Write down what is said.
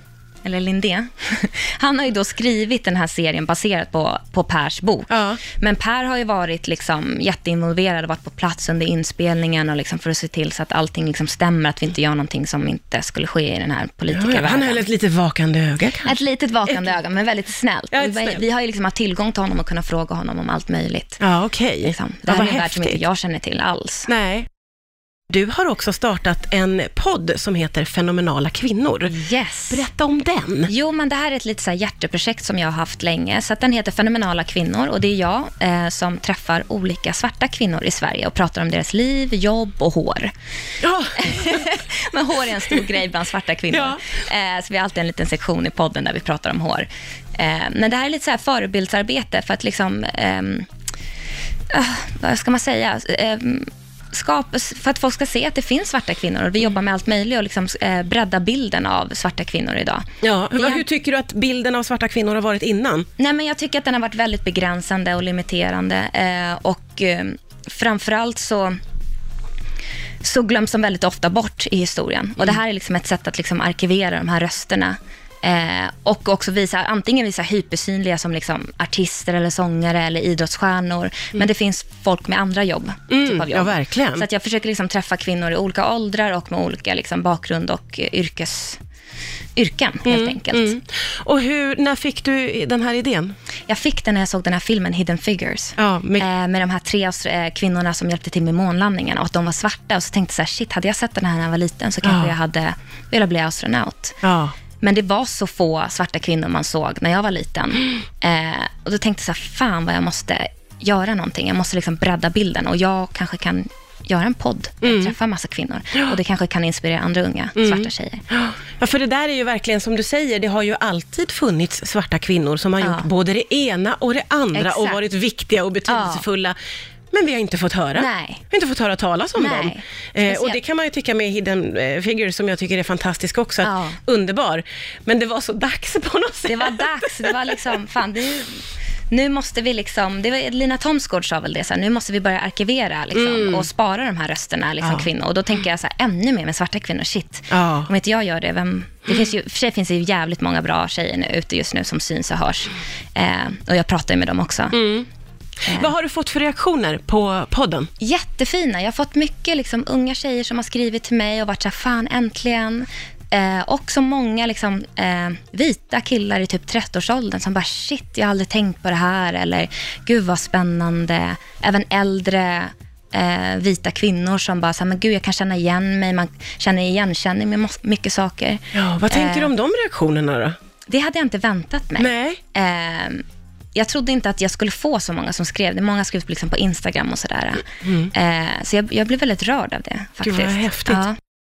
eller Lindé, han har ju då skrivit den här serien baserat på, på Pers bok. Ja. Men Per har ju varit liksom jätteinvolverad och varit på plats under inspelningen och liksom för att se till så att allting liksom stämmer, att vi inte gör någonting som inte skulle ske i den här Ja, ja, politikervärlden. han höll ett lite vakande öga kanske. Ett litet vakande öga, men väldigt snällt. Ja, ett vi, snällt. vi har ju liksom haft tillgång till honom och kunnat fråga honom om allt möjligt. Ja, okej. Liksom. Ja, Det här vad är en värld som inte häftigt. jag känner till alls. Nej. Du har också startat en podd som heter Fenomenala kvinnor. Mm. Yes. Berätta om den. Jo, men det här är ett litet så här hjärteprojekt som jag har haft länge. Så att den heter Fenomenala kvinnor och det är jag eh, som träffar olika svarta kvinnor i Sverige och pratar om deras liv, jobb och hår. Ja, Men hår är en stor grej bland svarta kvinnor. Ja. Eh, så vi har alltid en liten sektion i podden där vi pratar om hår. Eh, men det här är lite så här förebildsarbete för att liksom, ehm, ah, vad ska man säga? Ehm, skapa- för att folk ska se att det finns svarta kvinnor. Och vi jobbar med allt möjligt och liksom, eh, bredda bilden av svarta kvinnor idag. ja. Det är- Hur, hur tycker du att bilden av svarta kvinnor har varit innan? Nej, men jag tycker att den har varit väldigt begränsande och limiterande. Eh, och eh, framförallt så, så glöms de väldigt ofta bort i historien. Och det här är liksom ett sätt att liksom arkivera de här rösterna. Eh, och också visa, antingen visa hypersynliga som liksom artister eller sångare eller idrottsstjärnor. Men det finns folk med andra jobb. typ av Mm. ja, jobb. verkligen. Så att jag försöker liksom träffa kvinnor i olika åldrar och med olika liksom bakgrund och eh, yrkes, yrken, helt enkelt. Mm. Och hur, när fick du den här idén? Jag fick den när jag såg den här filmen Hidden Figures. Ja, med- Eh, med de här tre austra- eh, kvinnorna som hjälpte till med månlandningen och att de var svarta. Och så tänkte jag så här, shit, hade jag sett den här när jag var liten så kanske Ja. jag hade velat bli astronaut. Ja. Men det var så få svarta kvinnor man såg när jag var liten. Eh, och då tänkte jag så här, fan vad jag måste göra någonting. Jag måste liksom bredda bilden och jag kanske kan göra en podd där jag träffar en massa kvinnor. Och det kanske kan inspirera andra unga svarta tjejer. Ja, för det där är ju verkligen som du säger, det har ju alltid funnits svarta kvinnor som har gjort både det ena och det andra och Exakt. varit viktiga och betydelsefulla. Men vi har inte fått höra. Nej. Vi har inte fått höra talas om Nej. dem. Eh, Speciellt- och det kan man ju tycka med Hidden eh, Figures, som jag tycker är fantastisk också. Att, Ja. Underbar. Men det var så dags på något sätt. Det var dags. Det var liksom, fan, det är ju nu måste vi liksom, det var, Lina Thomsgård sa väl det, så här, nu måste vi börja arkivera liksom, och spara de här rösterna, liksom, Mm. Ja. kvinnor. Och då tänker jag så här, ännu mer med svarta kvinnor, shit. Ja. Om inte jag gör det, vem... Det finns ju, för sig finns det ju jävligt många bra tjejer nu, ute just nu som syns och hörs. Eh, och jag pratar ju med dem också. Mm. Vad har du fått för reaktioner på podden? Jättefina. Jag har fått mycket liksom, unga tjejer som har skrivit till mig och varit så här, fan äntligen. Eh, och så många liksom, eh, vita killar i typ 30-årsåldern som bara, shit, jag har aldrig tänkt på det här. Eller, gud vad spännande. Även äldre eh, vita kvinnor som bara, så här, men gud, jag kan känna igen mig. Man känner igenkänning med mos- mycket saker. Ja, vad tänker du om de reaktionerna då? Det hade jag inte väntat mig. Eh. Nej. Ehm, jag trodde inte att jag skulle få så många som skrev. Det är många som skrev på, liksom på Instagram och sådär. Ehm, så jag, jag blev väldigt rörd av det Mm. Gud, faktiskt. vad häftigt. Ja.